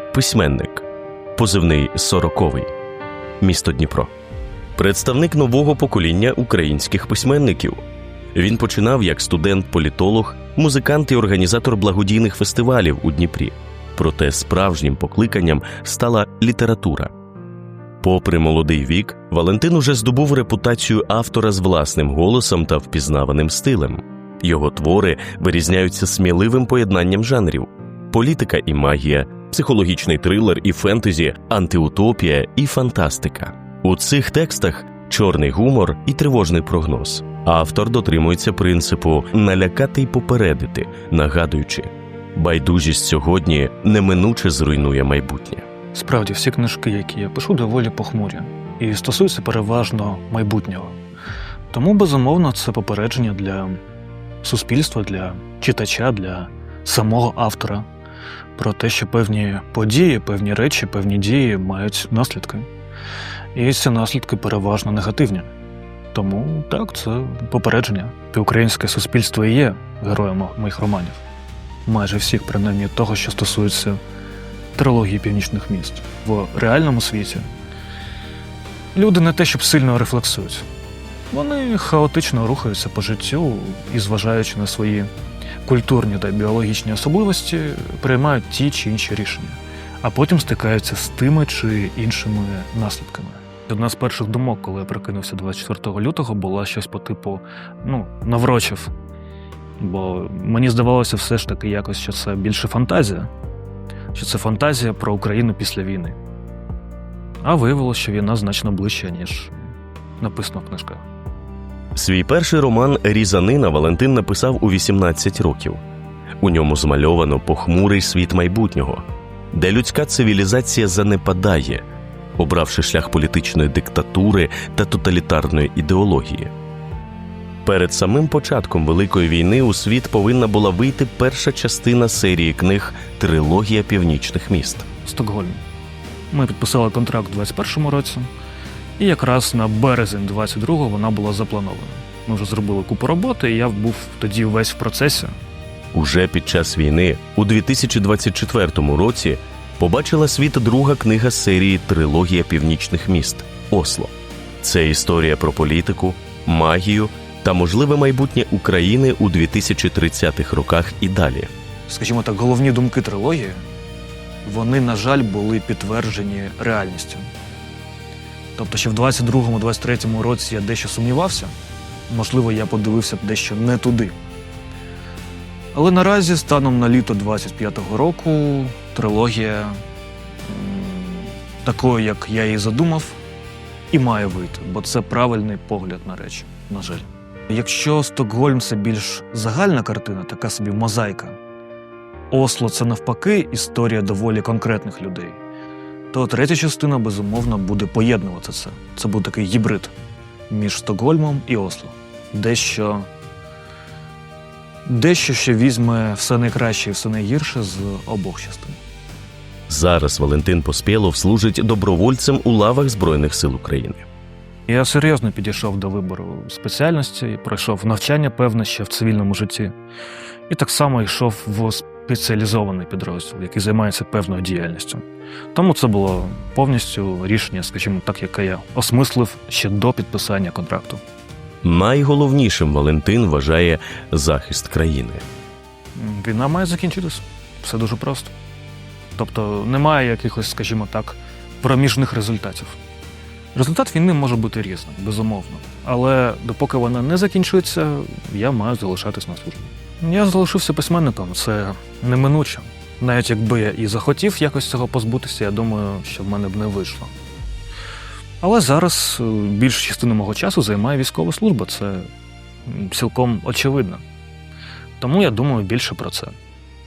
письменник, позивний Сороковий, місто Дніпро, представник нового покоління українських письменників. Він починав як студент-політолог, музикант і організатор благодійних фестивалів у Дніпрі. Проте справжнім покликанням стала література. Попри молодий вік, Валентин уже здобув репутацію автора з власним голосом та впізнаваним стилем. Його твори вирізняються сміливим поєднанням жанрів: політика і магія, психологічний трилер і фентезі, антиутопія і фантастика. У цих текстах чорний гумор і тривожний прогноз. Автор дотримується принципу налякати й попередити, нагадуючи, байдужість сьогодні неминуче зруйнує майбутнє. Справді, всі книжки, які я пишу, доволі похмурі і стосуються переважно майбутнього. Тому, безумовно, це попередження для суспільства, для читача, для самого автора про те, що певні події, певні речі, певні дії мають наслідки. І ці наслідки переважно негативні. Тому так, це попередження. Українське суспільство і є героєм моїх романів. Майже всіх, принаймні, того, що стосується трилогії північних міст. В реальному світі люди не те, щоб сильно рефлексують. Вони хаотично рухаються по життю і, зважаючи на свої культурні та біологічні особливості, приймають ті чи інші рішення, а потім стикаються з тими чи іншими наслідками. Одна з перших думок, коли я прокинувся 24 лютого, була щось по типу ну, наврочив. Бо мені здавалося все ж таки якось, що це більше фантазія, що це фантазія про Україну після війни. А виявилося, що війна значно ближча, ніж написано в книжках. Свій перший роман Різанина Валентин написав у 18 років. У ньому змальовано похмурий світ майбутнього, де людська цивілізація занепадає, обравши шлях політичної диктатури та тоталітарної ідеології. Перед самим початком Великої війни у світ повинна була вийти перша частина серії книг Трилогія північних міст. Стокгольм. Ми підписали контракт у 21-му році, і якраз на березень 22-го вона була запланована. Ми вже зробили купу роботи, і я був тоді весь в процесі. Уже під час війни, у 2024 році, побачила світ друга книга серії Трилогія північних міст Осло. Це історія про політику, магію та можливе майбутнє України у 2030-х роках і далі. Скажімо так, головні думки трилогії, вони, на жаль, були підтверджені реальністю. Тобто, ще в 22-23 році я дещо сумнівався, можливо, я подивився дещо не туди. Але наразі, станом на літо 25-го року, трилогія такою, як я її задумав, і має вийти, бо це правильний погляд на речі, на жаль. Якщо Стокгольм це більш загальна картина, така собі мозаїка, Осло це навпаки історія доволі конкретних людей, то третя частина, безумовно, буде поєднувати це. Це буде такий гібрид між Стокгольмом і Осло. Дещо, дещо ще візьме все найкраще і все найгірше з обох частин. Зараз Валентин Поспєлов служить добровольцем у лавах Збройних сил України. Я серйозно підійшов до вибору спеціальності, пройшов навчання певне ще в цивільному житті, і так само йшов в спеціалізований підрозділ, який займається певною діяльністю. Тому це було повністю рішення, скажімо так, яке я осмислив ще до підписання контракту. Найголовнішим Валентин вважає захист країни. Війна має закінчитися. Все дуже просто. Тобто немає якихось, скажімо так, проміжних результатів. Результат війни може бути різним, безумовно. Але допоки вона не закінчується, я маю залишатись на службі. Я залишився письменником, це неминуче. Навіть якби я і захотів якось цього позбутися, я думаю, що в мене б не вийшло. Але зараз е, більшу частину мого часу займає військова служба, це цілком очевидно. Тому я думаю більше про це.